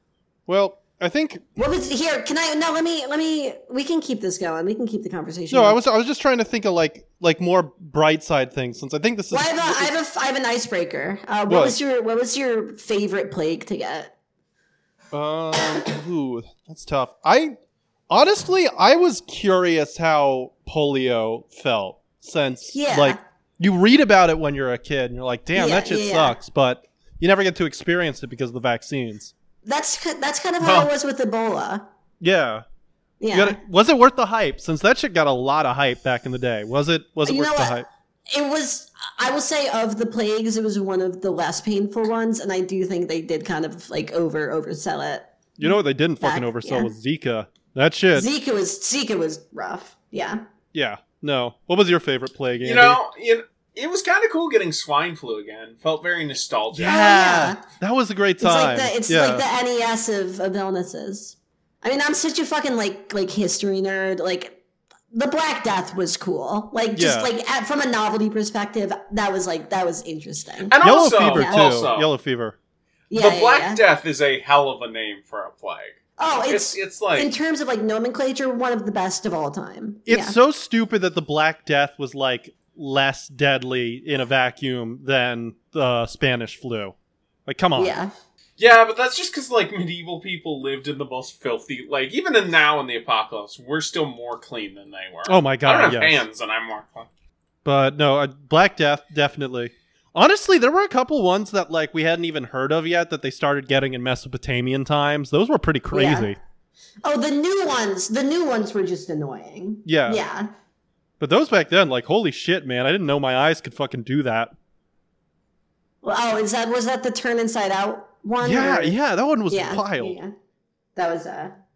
Well, I think What was here? Can I? No, let me. Let me. We can keep this going. We can keep the conversation. no. I going. was I was just trying to think of like like more bright side things since I think this is Well, I have, a, I, have a f I have an icebreaker. Uh, what, What? was your What was your favorite plague to get? Um, ooh, that's tough. I honestly, I was curious how polio felt since, Yeah. like, you read about it when you're a kid, and you're like, "Damn, Yeah, that shit yeah, yeah. sucks," but you never get to experience it because of the vaccines. That's ki- that's kind of how Huh. it was with Ebola. Yeah, Yeah, You gotta- was it worth the hype? Since that shit got a lot of hype back in the day, was it? Was it You know worth the what? hype? it was. I will say of the plagues, it was one of the less painful ones, and I do think they did kind of like over oversell it. You know what they didn't fucking Back- oversell yeah. was Zika. That shit. Zika was Zika was rough. Yeah, yeah. No. What was your favorite plague? Andy? You know, you know, it was kind of cool getting swine flu again. Felt very nostalgic. Yeah. yeah. That was a great it's like time. the it's yeah. like the NES of, of illnesses. I mean, I'm such a fucking like like history nerd. Like the Black Death was cool. Like just Yeah. like at, from a novelty perspective, that was like that was interesting. And Yellow also, fever too. also, Yellow fever. Yeah, the yeah, Black yeah. Death is a hell of a name for a plague. Oh, It's it's, it's, like in terms of like nomenclature, one of the best of all time. It's yeah. so stupid that the Black Death was like less deadly in a vacuum than the Spanish flu. Like, come on. yeah, yeah, but that's just because like medieval people lived in the most filthy. Like even in now in the apocalypse, we're still more clean than they were. Oh my I god, don't yes. have hands, and I'm more clean. But no, uh, Black Death definitely. Honestly, there were a couple ones that like we hadn't even heard of yet that they started getting in Mesopotamian times. Those were pretty crazy. Oh, the new ones, the new ones were just annoying. Yeah. yeah. But those back then, like, holy shit, man! I didn't know my eyes could fucking do that. Well, oh, is that was that the turn inside out one? Yeah, or- yeah, that one was yeah, wild. yeah. That was uh,